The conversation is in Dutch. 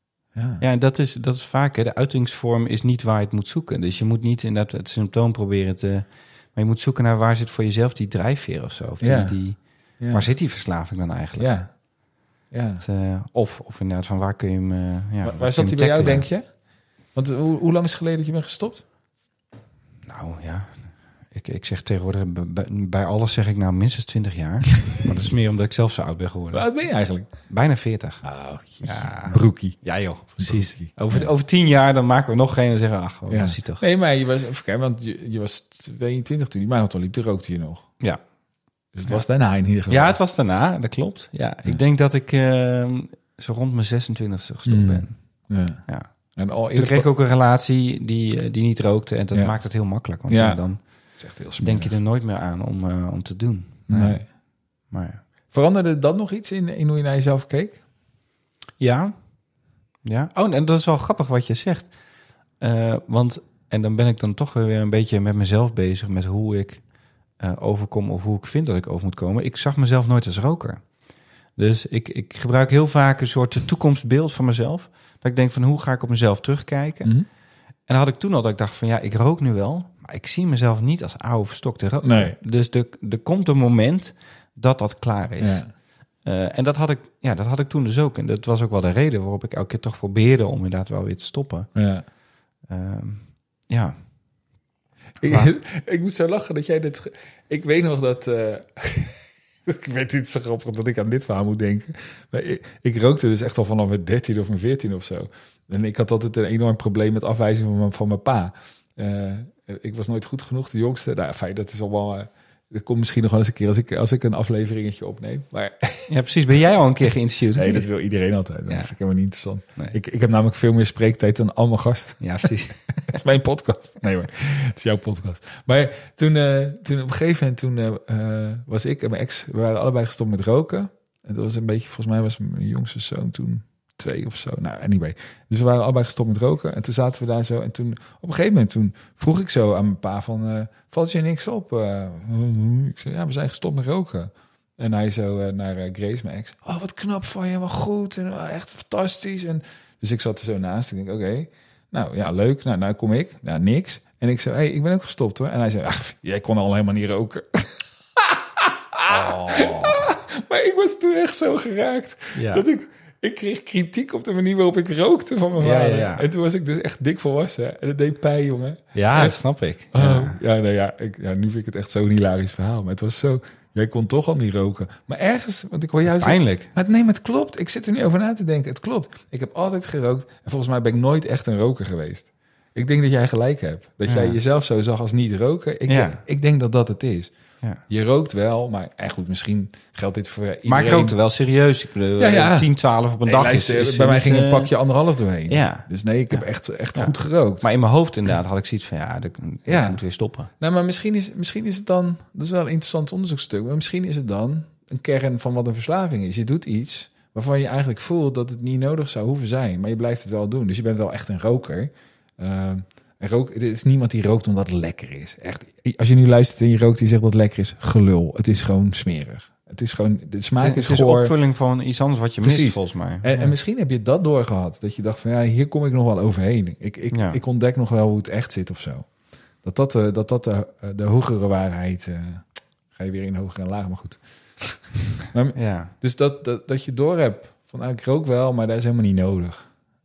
ja. Ja, en dat is, dat is vaak, hè, de uitingsvorm is niet waar je het moet zoeken. Dus je moet niet inderdaad het symptoom proberen te... Maar je moet zoeken naar waar zit voor jezelf die drijfveer of zo. Of die, Ja. die. Waar zit die verslaving dan eigenlijk? Ja. ja. Het, eh, of, of inderdaad, van waar kun je hem... eh, ja, waar, zat hij bij jou, denk je? Want hoe, hoe lang is het geleden dat je bent gestopt? Nou ja, ik, ik zeg tegenwoordig, bij, bij alles zeg ik nou minstens 20 jaar. maar dat is meer omdat ik zelf zo oud ben Hoe geworden. oud ben je eigenlijk? Bijna 40. Oh, Ja. broekie. Ja joh, precies. Broekie. Over, Ja. over 10 jaar dan maken we nog geen en zeggen, ach, wat Ja. was hij toch. Nee, maar je was, even kijken, want je, je was 22 toen die marathon liep, toen rookte je nog. Ja. Dus het was daarna in ieder geval. Ja, het was daarna, dat klopt. Ja, ik denk dat ik ehm, zo rond mijn 26e gestopt Mm. ben. Ja. Ja. En al Toen eerder kreeg ik ook een relatie die, eh, die niet rookte en dat Ja. maakt het heel makkelijk. Want Ja. dan is echt heel denk je er nooit meer aan om, eh, om te doen. Nee. Maar Veranderde dat nog iets in, in hoe je naar jezelf keek? Ja. Ja. Oh, en dat is wel grappig wat je zegt. Eh, want, en dan ben ik dan toch weer een beetje met mezelf bezig met hoe ik eh, overkom of hoe ik vind dat ik over moet komen. Ik zag mezelf nooit als roker. Dus ik, ik gebruik heel vaak een soort toekomstbeeld van mezelf. Dat ik denk van hoe ga ik op mezelf terugkijken. Mhm. En dan had ik toen al dat ik dacht van ja, ik rook nu wel. Maar ik zie mezelf niet als oude verstokte roker. Nee. Dus er, er komt een moment dat dat klaar is. Ja. Eh, en dat had, ik, ja, dat had ik toen dus ook. En dat was ook wel de reden waarop ik elke keer toch probeerde om inderdaad wel weer te stoppen. Ja. Ehm, ja. Ik, ik moet zo lachen dat jij dit... Ik weet nog dat... eh, ik weet niet zo grappig dat ik aan dit verhaal moet denken. Maar ik, ik rookte dus echt al vanaf mijn 13 of mijn 14 of zo. En ik had altijd een enorm probleem met afwijzing van mijn, van mijn pa. Eh, ik was nooit goed genoeg, de jongste. Nou, fijn, dat is allemaal... eh, Dat komt misschien nog wel eens een keer als ik, als ik een afleveringetje opneem. Maar Ja, precies. Ben jij al een keer geïnterviewd? nee, dat wil iedereen altijd. Dat Ja. vind ik helemaal niet interessant. Nee. Ik, ik heb namelijk veel meer spreektijd dan allemaal gasten. Ja, precies. Het is mijn podcast. Nee, maar het is jouw podcast. Maar toen, eh, toen op een gegeven moment toen, was ik en mijn ex, we waren allebei gestopt met roken. En dat was een beetje, volgens mij was mijn jongste zoon toen twee of zo. Nou, anyway. Dus we waren allebei gestopt met roken. En toen zaten we daar zo. En toen, op een gegeven moment, toen vroeg ik zo aan mijn pa van, eh, valt je niks op? Eh, ik zei, ja, we zijn gestopt met roken. En hij zo eh, naar Grace, mijn ex. Oh, wat knap van je, wat goed. En oh, echt fantastisch. En, dus ik zat er zo naast. En ik denk, oké. Nou ja, leuk. Nou, nou kom ik. Nou, niks. En ik zei, hey, ik ben ook gestopt hoor. En hij zei, ach, jij kon al helemaal niet roken. maar ik was toen echt zo geraakt. Ja. Dat ik, ik kreeg kritiek op de manier waarop ik rookte van mijn Ja, vader. ja. En toen was ik dus echt dik volwassen. En dat deed pijn, jongen. Ja, dat snap ik. Oh, Ja. nou ja, ik, ja, nu vind ik het echt zo'n hilarisch verhaal. Maar het was zo, jij kon toch al niet roken. Maar ergens, want ik wil juist... Pijnlijk. Maar nee, maar het klopt. Ik zit er nu over na te denken. Het klopt. Ik heb altijd gerookt. En volgens mij ben ik nooit echt een roker geweest. Ik denk dat jij gelijk hebt. Dat jij jezelf zo zag als niet roken. Ik, denk, ik denk dat dat het is. Ja. Je rookt wel, maar eh, goed, misschien geldt dit voor iedereen. Maar ik rookte wel serieus. Ik bedoel, Ja, ja. 10, 12 op een Nee, dag luister, is, bij mij ging een eh, pakje anderhalf doorheen. Ja. Dus nee, ik heb echt, echt goed gerookt. Maar in mijn hoofd inderdaad had ik zoiets van, ja, dat ja. moet weer stoppen. Nou, maar misschien is, misschien is het dan... Dat is wel een interessant onderzoekstuk. Maar misschien is het dan een kern van wat een verslaving is. Je doet iets waarvan je eigenlijk voelt dat het niet nodig zou hoeven zijn. Maar je blijft het wel doen. Dus je bent wel echt een roker. Uh, en rook, er is niemand die rookt omdat het lekker is. Echt, als je nu luistert en je rookt je zegt dat het lekker is, gelul. Het is gewoon smerig. Het is gewoon, de smaak is het is goor. opvulling van iets anders wat je Precies. mist, volgens mij. En, Ja. en misschien heb je dat doorgehad. Dat je dacht van ja, hier kom ik nog wel overheen. Ik, ik, Ja. ik ontdek nog wel hoe het echt zit of zo. Dat dat, eh, dat, dat de, de hogere waarheid... eh, ga je weer in hoger en laag, maar goed. ja. dus dat, dat, dat je door hebt van ah, ik rook wel, maar dat is helemaal niet nodig.